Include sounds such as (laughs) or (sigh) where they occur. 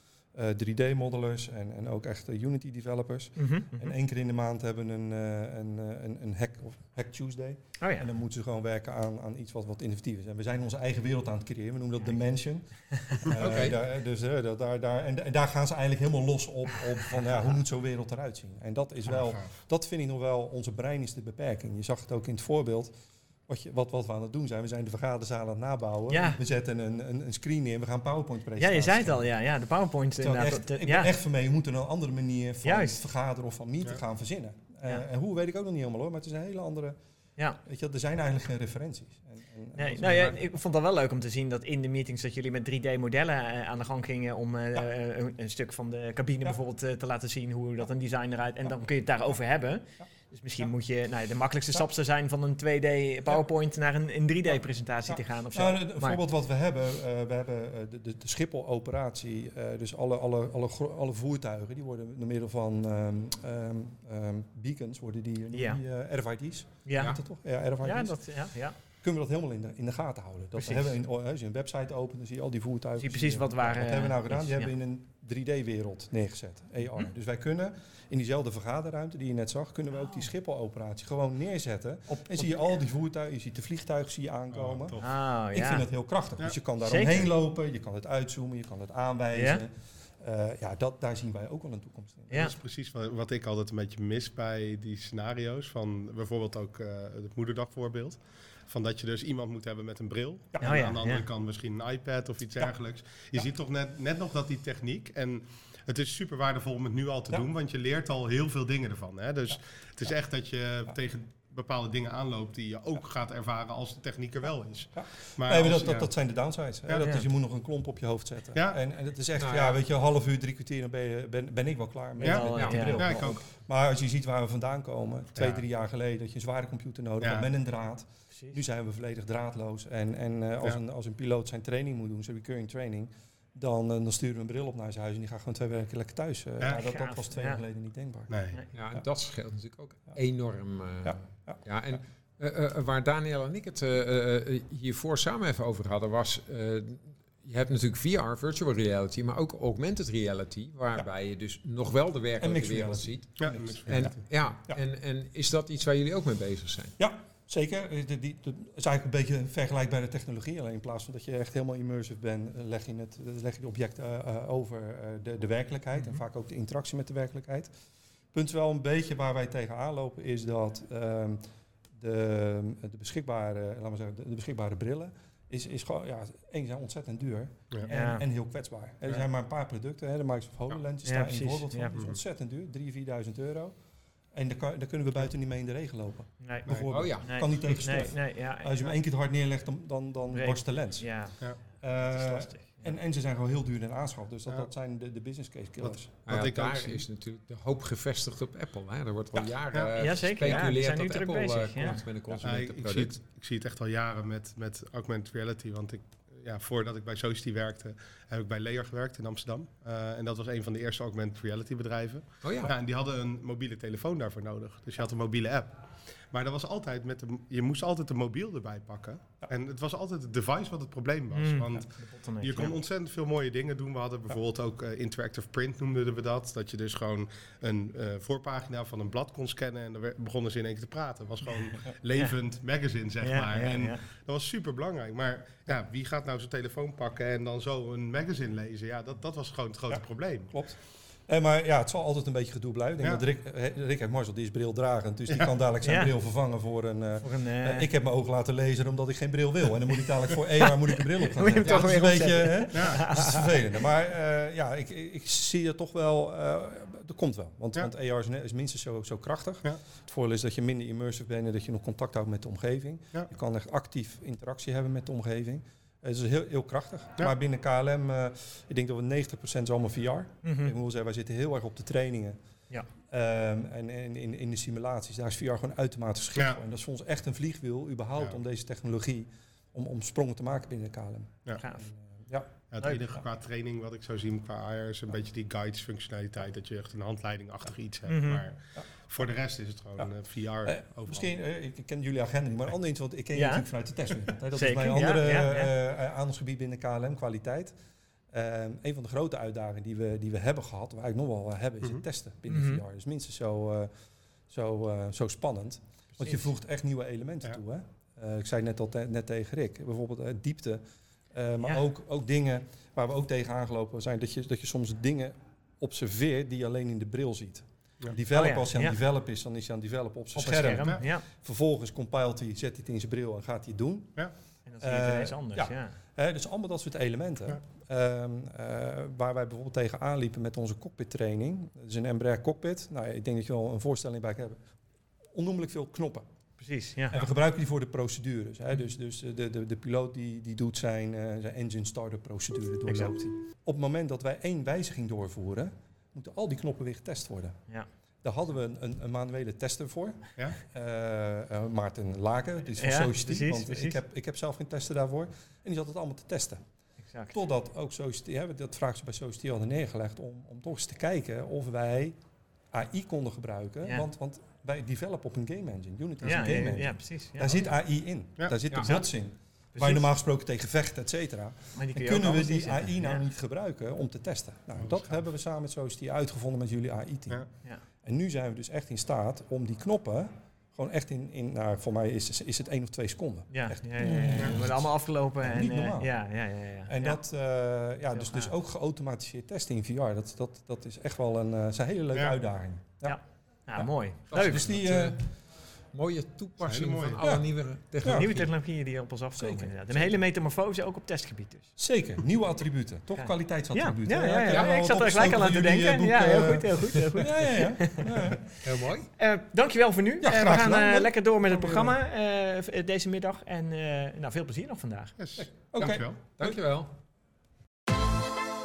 eh, 3D-modelers en, en ook echt eh, Unity developers. Mhm, mhm. En één keer in de maand hebben een, eh, een, eh, een, een hack, of hack Tuesday. Oh ja. En dan moeten ze gewoon werken aan, aan iets wat, wat innovatief is. En we zijn onze eigen wereld aan het creëren. We noemen dat Dimension. (laughs) Eh, daar, dus, eh, dat, daar, daar, en, en daar gaan ze eigenlijk helemaal los op, op van ja, hoe moet zo'n wereld eruit zien. En dat is wel, dat vind ik nog wel, onze brein is de beperking. Je zag het ook in het voorbeeld. Wat, je, wat, wat we aan het doen zijn, we zijn de vergaderzaal aan het nabouwen. Ja. We zetten een, een, een screen neer, we gaan PowerPoint ja, presentatie. je zei het al, ja. ja de PowerPoint inderdaad. echt, dat- ik ja. ben echt van mee, je moet er een andere manier van Juist. vergaderen of van meeten Ja. gaan verzinnen. Eh, Ja. En hoe weet ik ook nog niet helemaal hoor, maar het is een hele andere... Ja. Weet je, er zijn eigenlijk geen referenties. En, en, dat Nee, nou ja, ik vond het wel leuk om te zien dat in de meetings dat jullie met 3D-modellen eh, aan de gang gingen om eh, Ja. eh, een, een stuk van de cabine Ja. bijvoorbeeld eh, te laten zien hoe dat een design eruit. En Ja. dan kun je het daarover hebben. Dus misschien Ja. moet je, nou, de makkelijkste stap zou zijn van een 2D PowerPoint naar een, een 3D-presentatie Ja. te gaan of zo. Nou, een Maar- voorbeeld wat we hebben, eh, we hebben eh, de, de, de Schiphol-operatie, eh, dus alle, alle, alle, alle voertuigen, die worden door middel van ehm, ehm, ehm, beacons, worden die, die eh, RFID's, ja. dat toch? Ja, RFID's. Ja, dat, ja, ja. Kunnen we dat helemaal in de, in de gaten houden. Dat Precies. hebben we in, oh, als je een website opent, dan zie je al die voertuigen. Zie je precies wat waar, Wat hebben we nou gedaan? is, Die ja. hebben in een 3D-wereld neergezet, AR. Hm. Dus wij kunnen in diezelfde vergaderruimte die je net zag, kunnen we ook die Schiphol-operatie gewoon neerzetten. Op, En zie je al die voertuigen, je ziet de vliegtuigen zie je aankomen. Oh, tof. Ah, Ik ja. vind dat heel krachtig. Ja. Dus je kan daar Zeker. omheen lopen, je kan het uitzoomen, je kan het aanwijzen. Ja, ja dat, daar zien wij ook wel een toekomst in. Ja. Dat is precies wat, wat ik altijd een beetje mis bij die scenario's. Van bijvoorbeeld ook eh, het moederdagvoorbeeld. Van dat je dus iemand moet hebben met een bril. Ja. En Oh ja, aan de andere ja. kant misschien een iPad of iets Ja. dergelijks. Je Ja. ziet toch net, net nog dat die techniek... En het is super waardevol om het nu al te Ja. doen. Want je leert al heel veel dingen ervan. Hè? Dus het is echt dat je tegen bepaalde dingen aanloopt... die je ook gaat ervaren als de techniek er wel is. Ja. Maar Nee, maar als- dat, dat, ja. dat zijn de downsides. Hè? Ja. dat Ja. is, je moet nog een klomp op je hoofd zetten. Ja. En, en het is echt, Nou ja, ja. weet je, een half uur, drie kwartier, dan ben, je, ben, ben ik wel klaar met, Ja. met, met die Ja. bril. Ja, ik ook. Maar als je ziet waar we vandaan komen, twee, Ja. drie jaar geleden, dat je een zware computer nodig Ja. had met een draad. Precies. Nu zijn we volledig draadloos. En, en eh, als, Ja. een, als een piloot zijn training moet doen, zijn recurring training, dan, eh, dan sturen we een bril op naar zijn huis en die gaat gewoon twee weken lekker thuis. Eh, Ja. dat, dat was twee Ja. jaar geleden niet denkbaar. Nee. Nee. Ja, en Ja. dat scheelt natuurlijk ook Ja. enorm. eh, Ja, ja. ja, en eh, eh, waar Daniel en ik het eh, eh, eh, hiervoor samen even over hadden, was. eh, je hebt natuurlijk VR, virtual reality, maar ook augmented reality, waarbij je dus nog wel de werkelijke wereld ziet. Ja, En- Ja. En, en is dat iets waar jullie ook mee bezig zijn? Ja, zeker. Eh, de- die, de- het is eigenlijk een beetje vergelijkbare technologie. Alleen in plaats van dat je echt helemaal immersive bent, eh, leg je, het, eh, leg je eh, eh, over eh, de, de werkelijkheid. En Mhm. vaak ook de interactie met de werkelijkheid. Punt is wel een beetje waar wij tegenaan lopen, is dat ehm, de, de, beschikbare, laten we zeggen, de, de beschikbare brillen. Is, is gewoon, ja, één zijn ontzettend duur Ja. en, en heel kwetsbaar. Er Ja. zijn maar een paar producten. Hè. De Microsoft HoloLens is Ja, daar een voorbeeld van. Ja. Die is ontzettend duur, 3.000, 4.000 euro. En daar, kan, daar kunnen we buiten niet mee in de regen lopen. Nee. Bijvoorbeeld. Oh ja. Nee. Kan niet tegen Nee, stof. nee, ja. Als je hem één keer te hard neerlegt, dan, dan, dan barst de lens. Ja, Eh, dat is lastig. en, en ze zijn gewoon heel duur in aanschaf. Dus dat, Ja. dat zijn de, de business case killers. Nou ja, Wat ik ook daar zie- is natuurlijk de hoop gevestigd op Apple. Hè? Er wordt al Ja. jaren Ja. Ja, zeker. Ja, zijn nu dat druk Apple bezig, eh, ja. komt met een Ja, ik, ik, zie consumentenproduct. het, ik zie het echt al jaren met, met augmented reality. Want ik, ja, voordat ik bij Society werkte, heb ik bij Layer gewerkt in Amsterdam. Eh, en dat was een van de eerste augmented reality bedrijven. Oh ja. Ja, en die hadden een mobiele telefoon daarvoor nodig. Dus je had een mobiele app. Maar dat was altijd met de, je moest altijd de mobiel erbij pakken. En het was altijd het device wat het probleem was. Mm. Want je kon ontzettend veel mooie dingen doen. We hadden bijvoorbeeld ook eh, interactive print noemden we dat. Dat je dus gewoon een eh, voorpagina van een blad kon scannen en dan begonnen ze in één keer te praten. Het was gewoon (laughs) levend magazine, zeg maar. en dat was super belangrijk. Maar ja, wie gaat nou zijn telefoon pakken en dan zo een magazine lezen? Ja, dat, dat was gewoon het grote probleem. Klopt. Eh, maar ja, het zal altijd een beetje gedoe blijven. Ik denk dat Rick, eh, Rick heeft Marcel, die is brildragend. Dus die kan dadelijk zijn bril vervangen voor een... eh, Voor een, ik heb mijn ogen laten lezen omdat ik geen bril wil. En dan moet ik dadelijk voor AR moet ik een bril op gaan (laughs) zetten. Toch dat is een beetje... Hè? Dat is het vervelende. Maar ja, ik, ik, zie het toch wel... dat komt wel. Want, want AR is, is minstens zo, zo krachtig. Het voordeel is dat je minder immersive bent en dat je nog contact houdt met de omgeving. Je kan echt actief interactie hebben met de omgeving. Het is heel, heel krachtig. Maar binnen KLM, uh, ik denk dat we 90% is allemaal VR. Mm -hmm. Ik moet zeggen, wij zitten heel erg op de trainingen. Ja. Um, en, en in, in, de simulaties, daar is VR gewoon uitermate geschikt ja. voor. En dat is voor ons echt een vliegwiel, überhaupt, ja. om deze technologie, om, om sprongen te maken binnen KLM. Ja. Gaaf. En, uh. Ja, het enige qua training wat ik zou zien qua AR is een beetje die guides functionaliteit. Dat je echt een handleiding-achtig iets hebt. Mhm. Maar voor de rest is het gewoon Ja. eh, VR. Eh, overal. misschien, eh, ik ken jullie agenda niet, maar een ander iets, want ik ken je natuurlijk vanuit de testwereld. hè. Dat Zeker, is mijn andere ja, ja. eh, eh, aandachtsgebied binnen KLM, kwaliteit. Ehm, een van de grote uitdagingen die we, die we hebben gehad, waar ik nog wel eh, hebben, is Mhm. het testen binnen Mhm. VR. Dus minstens zo, eh, zo, eh, zo spannend. Want je voegt echt nieuwe elementen Ja. toe. Hè? Eh, ik zei net al te- net tegen Rick, bijvoorbeeld eh, diepte. Eh, maar Ja. ook, ook dingen waar we ook tegen aangelopen zijn, dat je, dat je soms dingen observeert die je alleen in de bril ziet. Ja. Develop, Oh ja, als hij aan ja. het develop is, dan is hij aan het developen op zijn Op scherm. scherm. Ja. Ja. Vervolgens compilt hij, zet hij het in zijn bril en gaat hij het doen. En dan zie je het Eh, ineens anders. ja. Ja. Hè, dus allemaal dat soort elementen. Ja. Ehm, eh, waar wij bijvoorbeeld tegen aanliepen met onze cockpit training. Dat is een Embraer cockpit. Nou, ik denk dat je wel een voorstelling bij hebt. Onnoemelijk veel knoppen. Precies. Ja. En we gebruiken die voor de procedures. Hè. Dus, dus de, de, de piloot die, die doet zijn, eh, zijn engine starter procedure doorloopt Exact. Op het moment dat wij één wijziging doorvoeren, moeten al die knoppen weer getest worden. Ja. Daar hadden we een, een, een manuele tester voor. Ja? Eh, eh, Maarten Laken, die is van Ja, Society. precies, want precies. Ik, heb, ik heb zelf geen tester daarvoor. En die zat het allemaal te testen. Exact. Totdat ook Society, hè, dat vraag ze bij Society hadden neergelegd om, om toch eens te kijken of wij AI konden gebruiken. Ja. Want, want wij developen op een game engine. Unity is Ja, een game ja, engine. ja, precies. Ja. Daar zit AI in. Daar zit Ja. de bots in. Waar je Precies. normaal gesproken tegen vechten, et cetera. En kunnen we die. AI nou Ja. niet gebruiken om te testen? Nou, Oh, dat hebben we samen met Society uitgevonden met jullie AI-team. Ja. Ja. En nu zijn we dus echt in staat om die knoppen gewoon echt in, in nou, voor mij is, is het één of twee seconden. Ja, Echt. ja, ja, ja, ja. We worden allemaal afgelopen. En, niet eh, normaal. ja, ja, ja, ja. En ja. dat, eh, ja, dus, dus ook geautomatiseerd testen in VR, dat, dat, dat is echt wel een, eh, zijn hele leuke Ja. uitdaging. Ja. Ja. Mooi. Dat is Leuk. Dus die, eh, eh, mooie toepassing mooie. van alle Ja. nieuwe Ja. technologieën. Nieuwe technologieën die op ons afkomen. Zeker. Inderdaad. Een hele metamorfose ook op testgebied dus. Zeker, nieuwe attributen, toch Ja. Ja, kwaliteitsattributen. ja, ja, ja, ik zat er gelijk al aan te denken. jullie, Ja, eh, heel goed, heel goed, heel goed. (laughs) Ja, ja, ja. ja. Heel mooi. Eh, dankjewel voor nu. Ja, Eh, we gaan eh, lekker door met het programma eh, eh, deze middag. En eh, nou, veel plezier nog vandaag. Yes. Oké. Dankjewel. Dankjewel.